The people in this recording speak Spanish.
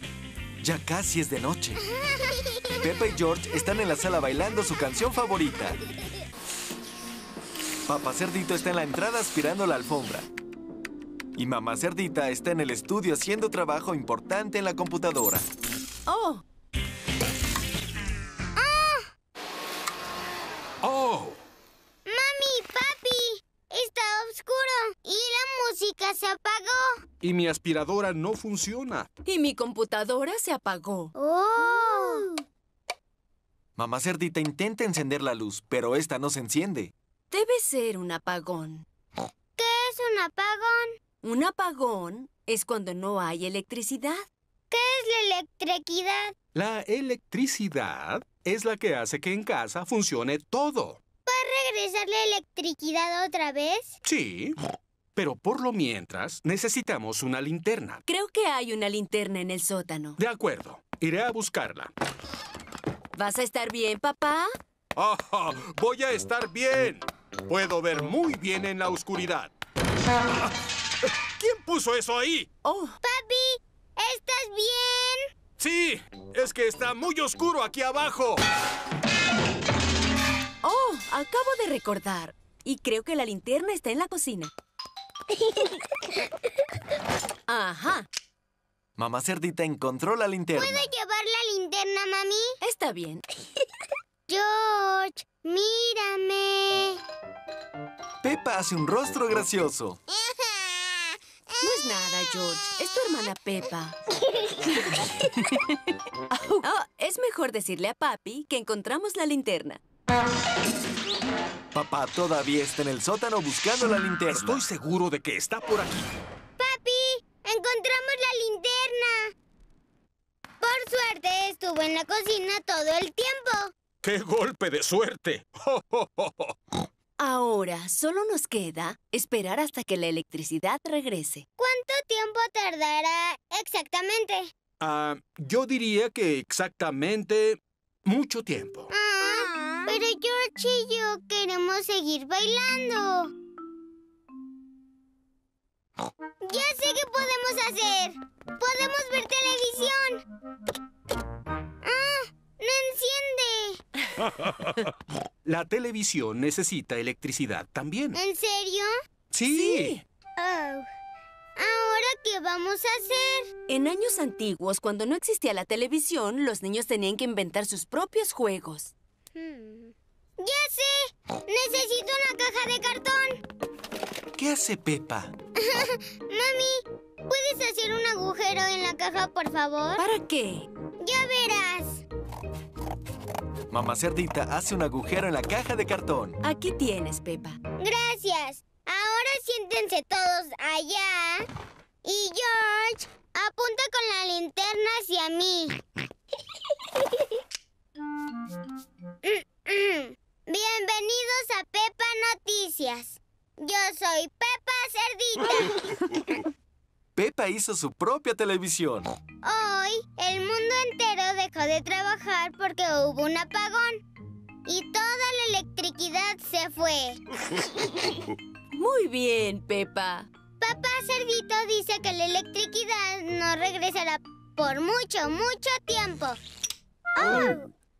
Ya casi es de noche. Peppa y George están en la sala bailando su canción favorita. Papá Cerdito está en la entrada aspirando la alfombra. Y Mamá Cerdita está en el estudio haciendo trabajo importante en la computadora. ¡Oh! Y mi aspiradora no funciona. y mi computadora se apagó. Oh. Mamá Cerdita intenta encender la luz, pero esta no se enciende. Debe ser un apagón. ¿Qué es un apagón? Un apagón es cuando no hay electricidad. ¿Qué es la electricidad? La electricidad es la que hace que en casa funcione todo. ¿Regresar la electricidad otra vez? Sí, pero por lo mientras necesitamos una linterna. Creo que hay una linterna en el sótano. De acuerdo, iré a buscarla. ¿Vas a estar bien, papá? ¡Ah! Voy a estar bien. Puedo ver muy bien en la oscuridad. ¿Quién puso eso ahí? Oh, Papi, ¿estás bien? Sí, es que está muy oscuro aquí abajo. oh, acabo de recordar. Y creo que la linterna está en la cocina. Ajá, Mamá Cerdita encontró la linterna. ¿Puedo llevar la linterna, mami? está bien. George, mírame. Peppa hace un rostro gracioso. No es nada, George. Es tu hermana Peppa. Oh, es mejor decirle a papi que encontramos la linterna. Papá todavía está en el sótano buscando la linterna. Estoy seguro de que está por aquí. Papi, encontramos la linterna. Por suerte estuvo en la cocina todo el tiempo. ¡Qué golpe de suerte! Ahora solo nos queda esperar hasta que la electricidad regrese. ¿Cuánto tiempo tardará exactamente? Ah, yo diría que exactamente mucho tiempo. Ah, pero George y yo queremos seguir bailando. Ya sé qué podemos hacer. Podemos ver televisión. Ah, no enciende. La televisión necesita electricidad también. ¿En serio? Sí. Oh. ¿Ahora qué vamos a hacer? En años antiguos, cuando no existía la televisión, los niños tenían que inventar sus propios juegos. Hmm. ¡Ya sé! Necesito una caja de cartón. ¿Qué hace Peppa? Mami, ¿puedes hacer un agujero en la caja, por favor? ¿Para qué? Ya verás. Mamá Cerdita hace un agujero en la caja de cartón. Aquí tienes, Peppa. Gracias. Ahora siéntense todos allá. Y George, apunta con la linterna hacia mí. Bienvenidos a Pepa Noticias. Yo soy Pepa Cerdita. Peppa hizo su propia televisión. Hoy el mundo entero dejó de trabajar porque hubo un apagón. Y toda la electricidad se fue. Muy bien, Peppa. Papá Cerdito dice que la electricidad no regresará por mucho, mucho tiempo. ¡Oh!